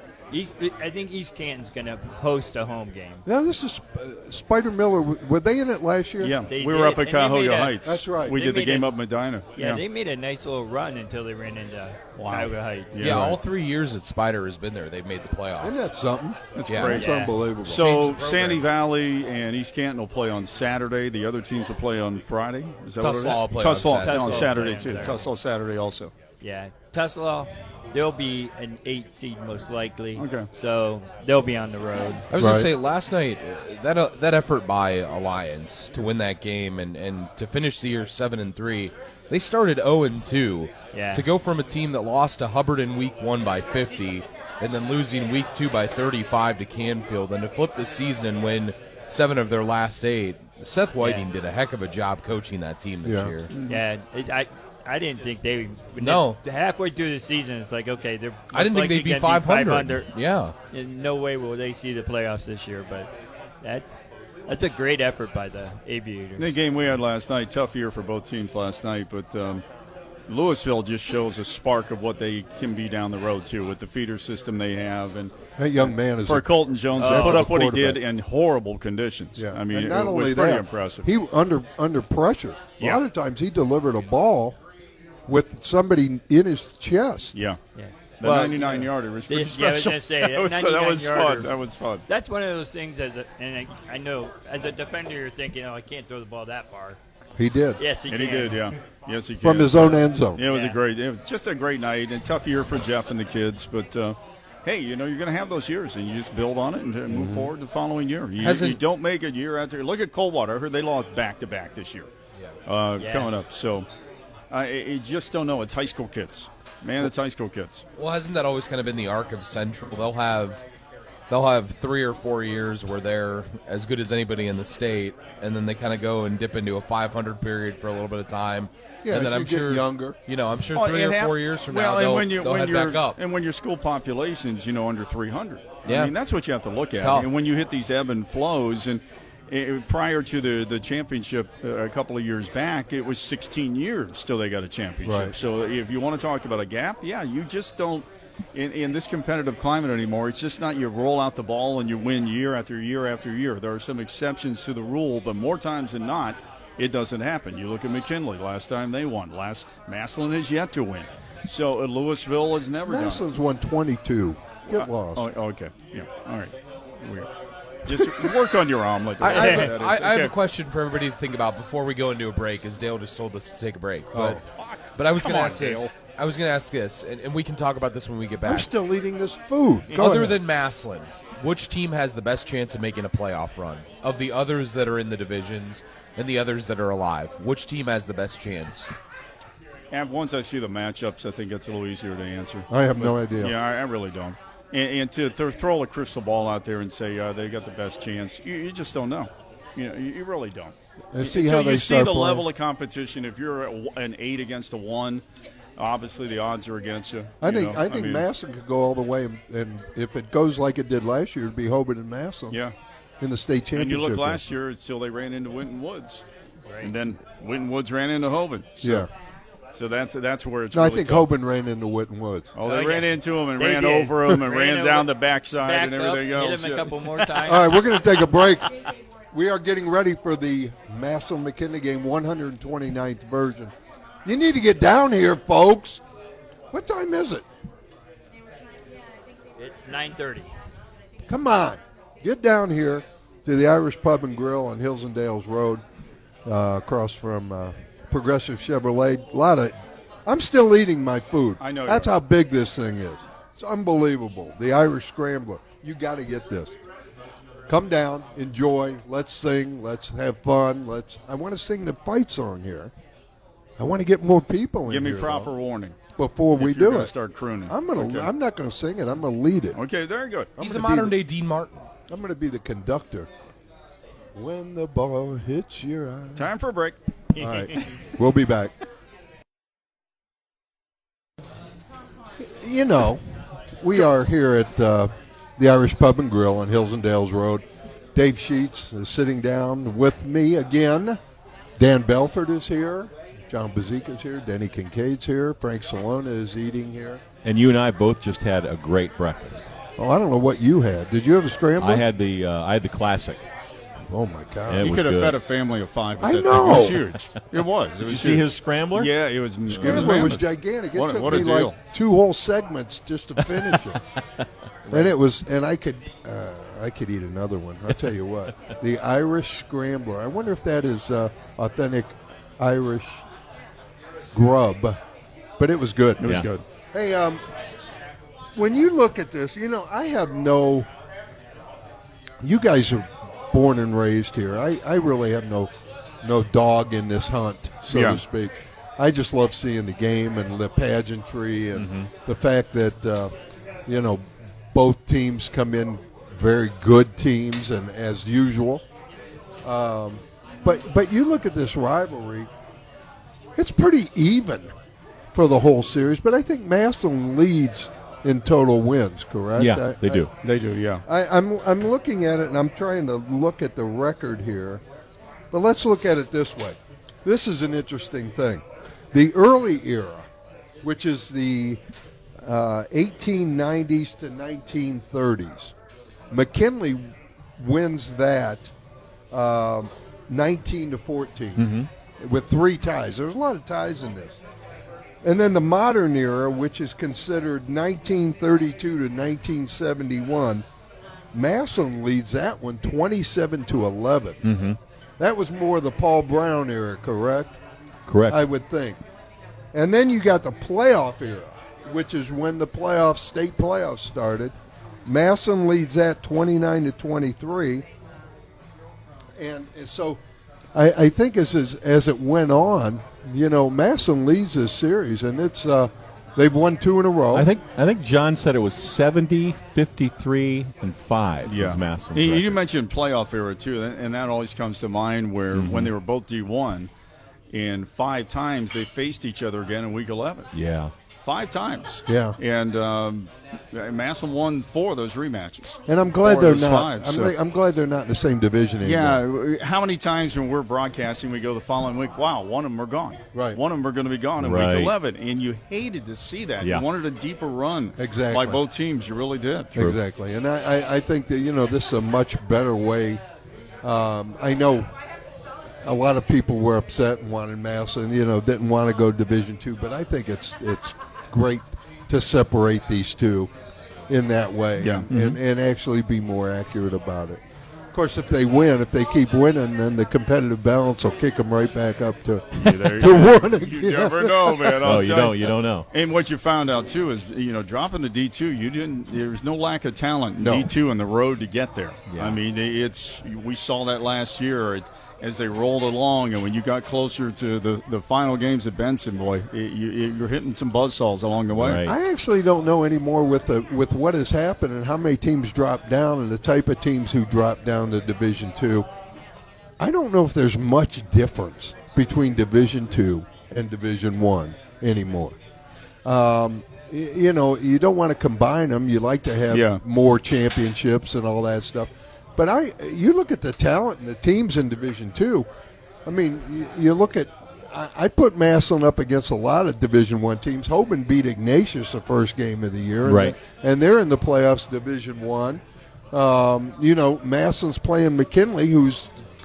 East, I think East Canton's going to host a home game. Now this is uh, Spider Miller. Were they in it last year? Yeah, They we were did, up at and they made Cahoga a- Heights. That's right. We They did the made game a- up in Medina. Yeah, they made a nice little run until they ran into Wow. Cuyahoga Heights. Yeah. Yeah, right. all three years that Spider has been there, they've made the playoffs. Isn't that something? That's Yeah. crazy. It's Yeah. unbelievable. So Change the program. Sandy Valley and East Canton will play on Saturday. The other teams will play on Friday. Is that Tucson will what it play is? on Tucson Saturday. on Tucson Saturday will play too. on Saturday. Tucson Saturday also. Yeah, Tesla, they'll be an eight seed most likely. Okay. So they'll be on the road. I was Right. gonna say last night uh, that uh, that effort by Alliance to win that game and, and to finish the year seven and three, they started zero and two. Yeah. To go from a team that lost to Hubbard in week one by fifty, and then losing week two by thirty five to Canfield, and to flip the season and win seven of their last eight, Seth Whiting Yeah. Mm. did a heck of a job coaching that team this Yeah. year. Yeah, it, I I didn't think they when No. they- halfway through the season. It's like okay, they're I didn't think most likely they'd be gonna five 500. hundred. Yeah. And no way will they see the playoffs this year. But that's that's a great effort by the Aviators. The game we had last night, tough year for both teams last night, but um, Louisville just shows a spark of what they can be down the road too with the feeder system they have and that young man is for a Colton Jones to Oh. put up what he did Quarterback. in horrible conditions. I mean, and it not was only pretty that, impressive. He under under pressure. Yeah. A lot of times he delivered a ball with somebody in his chest. yeah. Yeah. The Well, 99 yarder was pretty Yeah, I was special. gonna say, that was, that that was 99 fun. yarder. That was fun. That's one of those things as a and I, I know as a defender you're thinking oh I can't throw the ball that far. He did Yes, he And can. he did, yeah. Yes, he can. from his own end zone. Yeah, it was a Yeah. great. It was just a great night and tough year for Jeff and the kids. But uh, hey, you know you're going to have those years, and you just build on it and uh, move forward the following year. You, Hasn't- you don't make a year out there. Look at Coldwater. I heard they lost back to back this year. Uh, Yeah. Coming up, so I, I just don't know. It's high school kids, man. It's high school kids. Well, hasn't that always kind of been the arc of Central? They'll have they'll have three or four years where they're as good as anybody in the state, and then they kind of go and dip into a 500 period for a little bit of time. Yeah, and as then you I'm get sure younger. You know, I'm sure Well, three it or hap- four years from well, now Oh, and they'll, when you, they'll when head your- back up. and when your school population's you know under 300. I Yeah. mean that's what you have to look at. tough. And when you hit these ebb and flows, and eh, prior to the the championship uh, a couple of years back, it was 16 years till they got a championship. Right. So uh, if you want to talk about a gap, yeah, you just don't. In, in this competitive climate anymore, it's just not you roll out the ball and you win year after year after year. There are some exceptions to the rule, but more times than not, it doesn't happen. You look at McKinley. Last time they won. Last Maslin has yet to win. So uh, Louisville has never done. it. Madison's won twenty two. Get lost. Oh, okay. Yeah. All right. Weird. Just work on your omelet. I, I, Whatever have, a, that I, is. I have a Okay. question for everybody to think about before we go into a break, as Dale just told us to take a break. But, but I was Come going to on, ask this. Dale. I was going to ask this, and, and we can talk about this when we get back. I'm still eating this food. Go other ahead. than Maslin, which team has the best chance of making a playoff run of the others that are in the divisions and the others that are alive? Which team has the best chance? And once I see the matchups, I think it's a little easier to answer. I have no idea. Yeah, I, I really don't. And, and to th- throw a crystal ball out there and say uh, they got the best chance, you, you just don't know. You know, you, you really don't. Let's see Until how they you see start the playing. level of competition. If you're a w- an eight against a one, obviously the odds are against you. I you think know? I think mean, Masson could go all the way, and, and if it goes like it did last year, it'd be Hobart and Masson. Yeah. in the state championship. And you look game. last year until they ran into Winton Woods, and then Winton Woods ran into Hovind. So, Yeah, So that's that's where it's. no, I really think tough. Hoban ran into Witten Woods. Oh, they Oh, yeah. ran into him and They ran did. over him and Ran ran over- down the backside Backed and everything else. up, Hit him yeah. a couple more times. All right, we're going to take a break. We are getting ready for the Massel McKinney game, 129th version. You need to get down here, folks. What time is it? It's 9:30. Come on, get down here to the Irish Pub and Grill on Hills and Dales Road, uh, across from uh, Progressive Chevrolet. A lot of, I'm still eating my food. I know you That's are. how big this thing is. It's unbelievable. The Irish Scrambler. You got to get this. Come down, enjoy. Let's sing. Let's have fun. Let's. I want to sing the fight song here. I want to get more people in Give me here, proper though, warning. before we if you're do gonna it. Start crooning. I'm gonna. Okay. I'm not gonna sing it. I'm gonna lead it. okay, very good. He's a gonna be modern the- day Dean Martin. I'm going to be the conductor. When the ball hits your eye. Time for a break. All right. We'll be back. You know, we are here at uh, the Irish Pub and Grill on Hills and Dales Road. Dave Sheets is sitting down with me again. Dan Belford is here. John Bazika is here. Denny Kincaid's here. Frank Salona is eating here. And you and I both just had a great breakfast. Oh, I don't know what you had. Did you have a scrambler? I had the uh, I had the classic. Oh my God. Yeah. It you was could have good. fed a family of five. With I that thing. It was know. huge. It was. It You was see huge. his scrambler? Yeah, it was. it was Scrambler mammoth. was gigantic. It What a- took what a me deal. like two whole segments just to finish it. And it was, and I could, uh, I could eat another one. I'll tell you what, the Irish Scrambler. I wonder if that is uh, authentic Irish grub, but it was good. It was Yeah. good. Hey, um, when you look at this, you know, I have no. You guys are born and raised here. I, I really have no no dog in this hunt, so Yeah. to speak. I just love seeing the game and the pageantry and the fact that uh, you know both teams come in very good teams and as usual. Um, but but you look at this rivalry; it's pretty even for the whole series, but I think Maslin leads in total wins, correct? Yeah, I- they do. They do. Yeah. I, I'm I'm looking at it and I'm trying to look at the record here, but let's look at it this way. This is an interesting thing. The early era, which is the uh, 1890s to 1930s, McKinley wins that um 19 to 14 Mm-hmm. with three ties. There's a lot of ties in this. And then the modern era, which is considered 1932 to 1971, Masson leads that one 27 to 11. Mm-hmm. That was more the Paul Brown era, correct? Correct. I would think. And then you got the playoff era, which is when the playoffs, state playoffs started. Masson leads that 29 to 23. And and so I, I think as, as as it went on, you know, Masson leads this series, and it's uh, they've won two in a row. I think I think John said it was 70, 53, and five. Yeah, was Massen's You- You record. mentioned playoff era too, and and that always comes to mind where Mm-hmm. when they were both D one, and five times they faced each other again in week eleven. Yeah. Five times. Yeah. And um, Masson won four of those rematches. and I'm glad Four of they're those not. five, I'm, so- re- I'm glad they're not in the same division anymore. yeah, w- how many times when we're broadcasting, we go the following week, wow, one of them are gone. Right. One of them are going to be gone in Right. week 11. And you hated to see that. Yeah. You wanted a deeper run Exactly. by both teams. You really did. Exactly, and I, I, I think that you know this is a much better way. Um, I know a lot of people were upset and wanted Mass, and you know didn't want to go to Division Two, but I think it's it's great to separate these two in that way, Yeah. and, and, and actually be more accurate about it. Of course, if they win, if they keep winning, then the competitive balance will kick them right back up to There to you, one again. you never know, man. I'll Oh, you tell don't. You don't know. And what you found out too is, you know, dropping to D two, you didn't. There was no lack of talent in No. D two and the road to get there. Yeah. I mean, it's we saw that last year it's, as they rolled along, and when you got closer to the, the final games at Benson, boy, it, you, it, you're hitting some buzzsaws along the way. Right. I actually don't know anymore with the with what has happened and how many teams dropped down and the type of teams who dropped down to Division Two. I don't know if there's much difference between Division Two and Division One anymore. Um, y- you know, you don't want to combine them. You like to have Yeah. more championships and all that stuff. But I, you look at the talent and the teams in Division Two. I mean, you, you look at. I, I put Maslin up against a lot of Division One teams. Hoban beat Ignatius the first game of the year, and- Right. And they're in the playoffs, Division One. Um, you know, Maslin's playing McKinley, who's